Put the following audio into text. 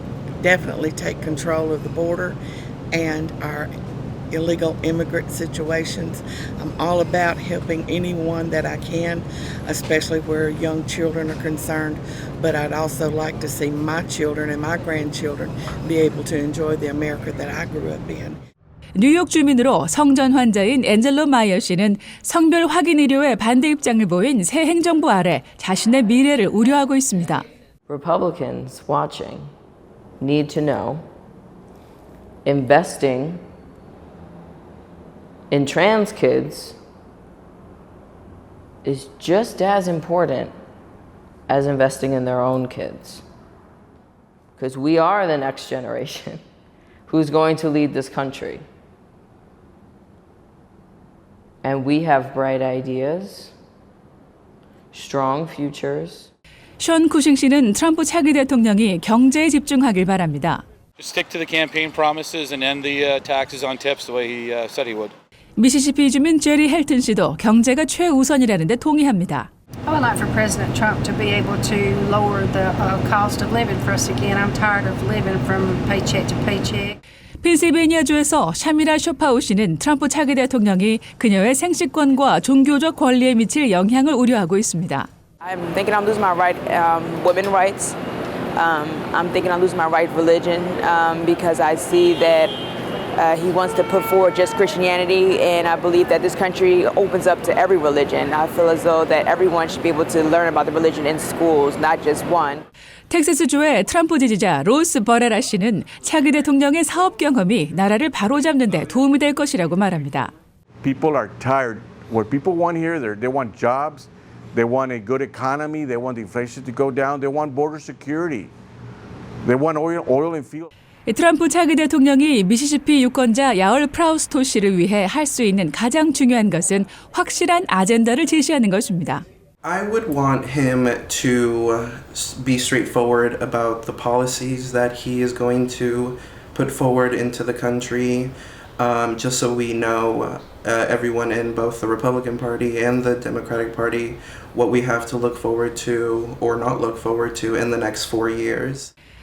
definitely take control of the border and our illegal immigrant situations. I'm all about helping anyone that I can, especially where young children are concerned. But I'd also like to see my children and my grandchildren be able to enjoy the America that I grew up in. 뉴욕 주민으로 성전 환자인 엔젤로 마이어 씨는 성별 확인 의료에 반대 입장을 보인 새 행정부 아래 자신의 미래를 우려하고 있습니다. Republicans watching need to know investing in trans kids is just as important as investing in their own kids. Because we are the next generation who's going to lead this country. And we have bright ideas, strong futures. 션 쿠싱 씨는 트럼프 차기 대통령이 경제에 집중하길 바랍니다. Stick to the campaign promises and end the uh, taxes on tips the way he uh, said he would. 미시시피 주민 제리 헬튼 씨도 경제가 최우선이라는 데 동의합니다. I would like for President Trump to be able to lower the uh, cost of living for us again. I'm tired of living from paycheck to paycheck. 펜실베니아주에서 샤미라 쇼파우 씨는 트럼프 차기 대통령이 그녀의 생식권과 종교적 권리에 미칠 영향을 우려하고 있습니다. I'm thinking I'm losing my right, um, women rights. Um, I'm thinking I'm losing my right religion um, because I see that uh, he wants to put forward just Christianity, and I believe that this country opens up to every religion. I feel as though that everyone should be able to learn about the religion in schools, not just one. 텍사스주의 트럼프 지지자 로스 버레라 씨는 차기 대통령의 사업 경험이 나라를 바로잡는 데 도움이 될 것이라고 말합니다. people are tired. What people want here, they want jobs, they want a good economy, they want the inflation to go down, they want border security, they want oil, oil and fuel. 트럼프 차기 대통령이 미시시피 유권자 야얼 프라우스토 씨를 위해 할 수 있는 가장 중요한 것은 확실한 아젠다를 제시하는 것입니다. I would want him to uh, be straightforward about the policies that he is going to put forward into the country, um, just so we know uh, everyone in both the Republican Party and the Democratic Party what we have to look forward to or not look forward to in the next four years.